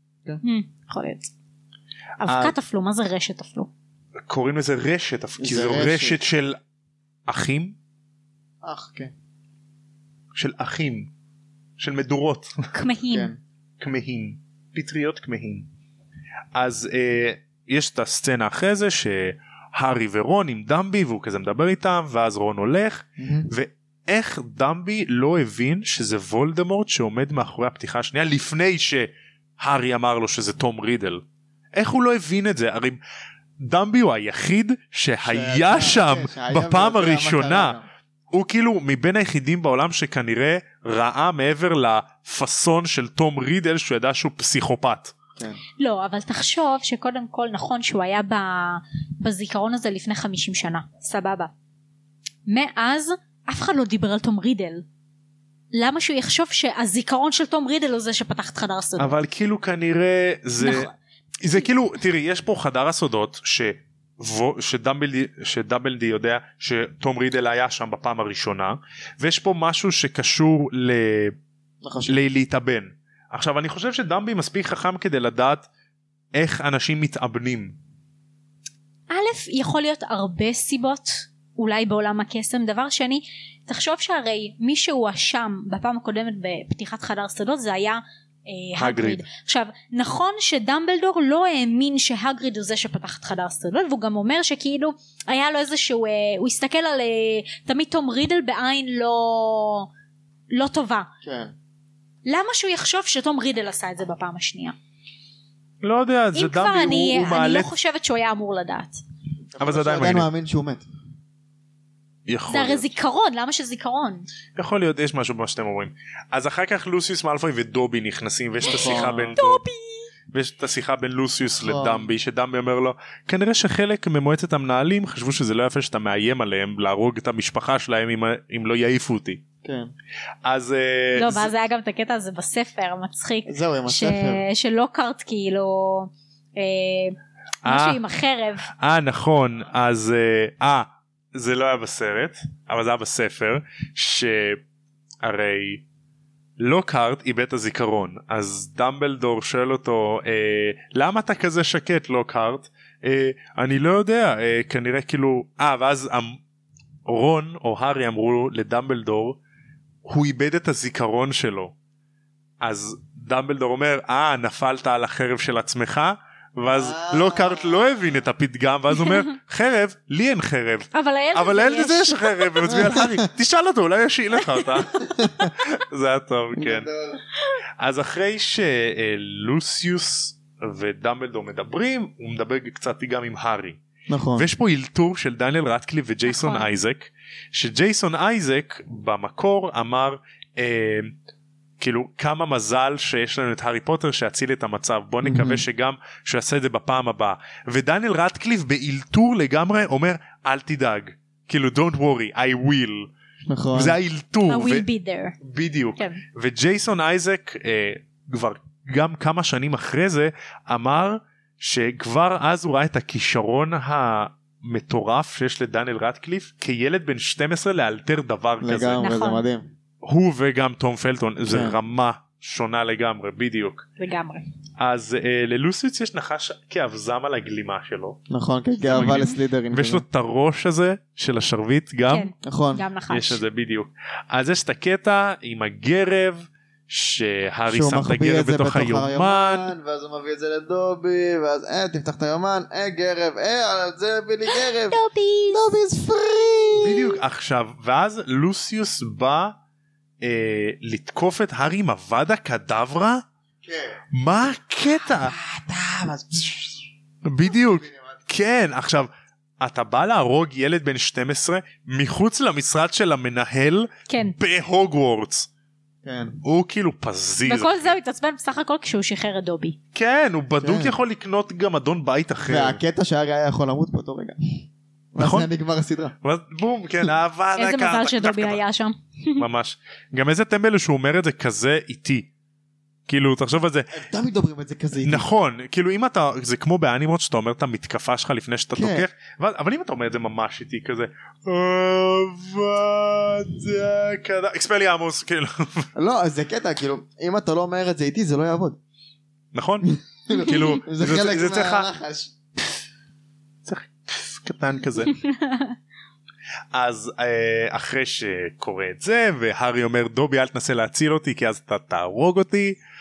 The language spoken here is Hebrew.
Hmm, יכול להיות. אה, אבקת אפלו, מה זה רשת אפלו? קוראים לזה רשת אפ- כי זה זו רשת. רשת של אחים אח, כן. של אחים של מדורות כמהים. כן. כמהים פטריות כמהים אז אה, יש את הסצנה אחרי זה שהארי ורון עם דמבי והוא כזה מדבר איתם ואז רון הולך ואיך דמבי לא הבין שזה וולדמורט שעומד מאחורי הפתיחה השנייה לפני שהארי אמר לו שזה תום רידל איך הוא לא הבין את זה הרי דמבי הוא היחיד שהיה שהיה- שם כן, שהיה בפעם ויודע מה הראשונה קרה לו. הוא כאילו מבין היחידים בעולם שכנראה ראה מעבר לפאסון של תום רידל שהוא ידע שהוא פסיכופת. כן. לא, אבל תחשוב שקודם כל נכון שהוא היה ב... בזיכרון הזה לפני 50 שנה, סבבה. מאז אף אחד לא דיבר על תום רידל. למה שהוא יחשוב שהזיכרון של תום רידל הוא זה שפתח את חדר הסודות? אבל כאילו כנראה זה נכון. זה כאילו תראי יש פה חדר הסודות ש... ו- שדמבלדי, שדמבלדי יודע שתום רידל היה שם בפעם הראשונה ויש פה משהו שקשור ל... לא חשוב. ל... להתאבן עכשיו אני חושב שדמבי מספיק חכם כדי לדעת איך אנשים מתאבנים א', יכול להיות הרבה סיבות, אולי בעולם הקסם. דבר שני, תחשוב שהרי מי שהואשם בפעם הקודמת בפתיחת חדר סודות זה היה אה, הגריד. הגריד. עכשיו, נכון שדמבלדור לא האמין שהגריד הוא זה שפתח את חדר סודות, והוא גם אומר שכאילו היה לו איזשהו, אה, הוא הסתכל על אה, תמיד תום רידל בעין לא, לא טובה. כן. למה שהוא יחשוב שתום רידל עשה את זה בפעם השנייה? לא יודע זה אם כבר דמבי אני, הוא, הוא אני מעלה לא חושבת שהוא היה אמור לדעת. אבל זה עדיין שהוא מגניב. עדיין מאמין שהוא מת. יכול זה הרי להיות. זיכרון, למה שזיכרון? יכול להיות יש משהו במה שאתם אומרים אז אחר כך לוסיוס מאלפוי ודובי נכנסים ויש את השיחה נכון. בין ויש את השיחה בין לוסיוס נכון. לדמבי שדמבי אומר לו כנראה שחלק ממועצת המנהלים חשבו שזה לא יפה שאתה מאיים עליהם להרוג את המשפחה שלהם אם, אם לא יעיפו אותי כן. אז אה, לא, זה- ואז היה גם את הקטע הזה בספר המצחיק, זהו, עם ש- הספר. שלוקארט כאילו, אה, אה. משהו עם החרב, אה נכון אז אה, אה זה לא היה בסרט אבל זה היה בספר שהרי לוקהרט איבד את הזיכרון אז דמבלדור שואל אותו אה, למה אתה כזה שקט לוקהרט אה, אני לא יודע אה, כנראה כאילו אה ואז אמ- רון או הארי אמרו לדמבלדור הוא איבד את הזיכרון שלו אז דמבלדור אומר אה נפלת על החרב של עצמך ואז אה. לוקהרט לא הבין את הפתגם ואז הוא אומר חרב לי אין חרב אבל הילד אבל לילד הזה יש. יש חרב ומצביע על הארי תשאל אותו אולי הוא ישאיל לך אותה זה היה טוב כן גדול. אז אחרי שלוסיוס ודמבלדור מדברים הוא מדבר קצת גם עם הארי נכון. ויש פה אלתור של דניאל רטקליף וג'ייסון נכון. אייזק שג'ייסון אייזק במקור אמר אה, כאילו כמה מזל שיש לנו את הארי פוטר שהציל את המצב בוא נקווה מהמם. שגם שהוא יעשה את זה בפעם הבאה ודניאל רטקליף באלתור לגמרי אומר אל תדאג כאילו don't worry I will נכון. וזה האלתור I ו- will be there, בדיוק כן. וג'ייסון אייזק אה, כבר גם כמה שנים אחרי זה אמר שכבר אז הוא ראה את הכישרון המטורף שיש לדניאל רטקליף כילד בן 12 לאלתר דבר כזה לגמרי, זה נכון. מדהים. הוא וגם תום פלטון זה כן. רמה שונה לגמרי בדיוק לגמרי. אז אה, ללוסיוס יש נחש כאבזם על הגלימה שלו נכון, כן, גאווה מגניב. לסלידרין. ויש לו כזה. את הראש הזה של השרביט גם כן, נכון. גם נחש. יש את זה בדיוק אז יש את הקטע עם הגרב שהארי שהוא שם את מחביא הגרב את זה בתוך היומן ואז הוא מביא את זה לדובי, ואז אה, תפתח את היומן, אה, גרב, אה, על זה בילי גרב. דוביז. דובי's free! בדיוק עכשיו ואז לוסיוס בא אה, לתקוף את הארי עם הוואדה קדברה כן. מה הקטע אה, ואז- בדיוק כן עכשיו אתה בא להרוג ילד בן 12 מחוץ למשרד של המנהל כן. בהוגוורטס כן. הוא כאילו פזיז וכל זה הוא התעצבן בסך הכל כשהוא שחרר את דובי. כן הוא בדוק כן. יכול לקנות גם אדון בית אחר והקטע שהארי היה יכול למות באותו רגע. כן. נכון. ואז נגמר הסדרה. ואז בום כן אהבה איזה דקה, מזל דק, שדובי דק, דק. היה שם. ממש גם איזה טמבל הוא שהוא אומר את זה כזה איטי כאילו תחשוב על זה הם תמיד אומרים את זה כזה. איתי. נכון כאילו אם אתה זה כמו באנימות שאתה אומר את המתקפה שלך לפני שאתה כן. תוקף אבל- אבל אם אתה אומר את זה ממש איתי כזה עבדה כדה אקספלי עמוס כאילו לא, זה קטע, כאילו, אם אתה לא אומר את זה איתי, זה לא יעבוד. נכון כאילו זה זה- חלק זה צריך מהלחש. קטן כזה. אז אה, אחרי שקורה את זה והארי אומר דובי אל תנסה להציל אותי כי אז אתה תהרוג אותי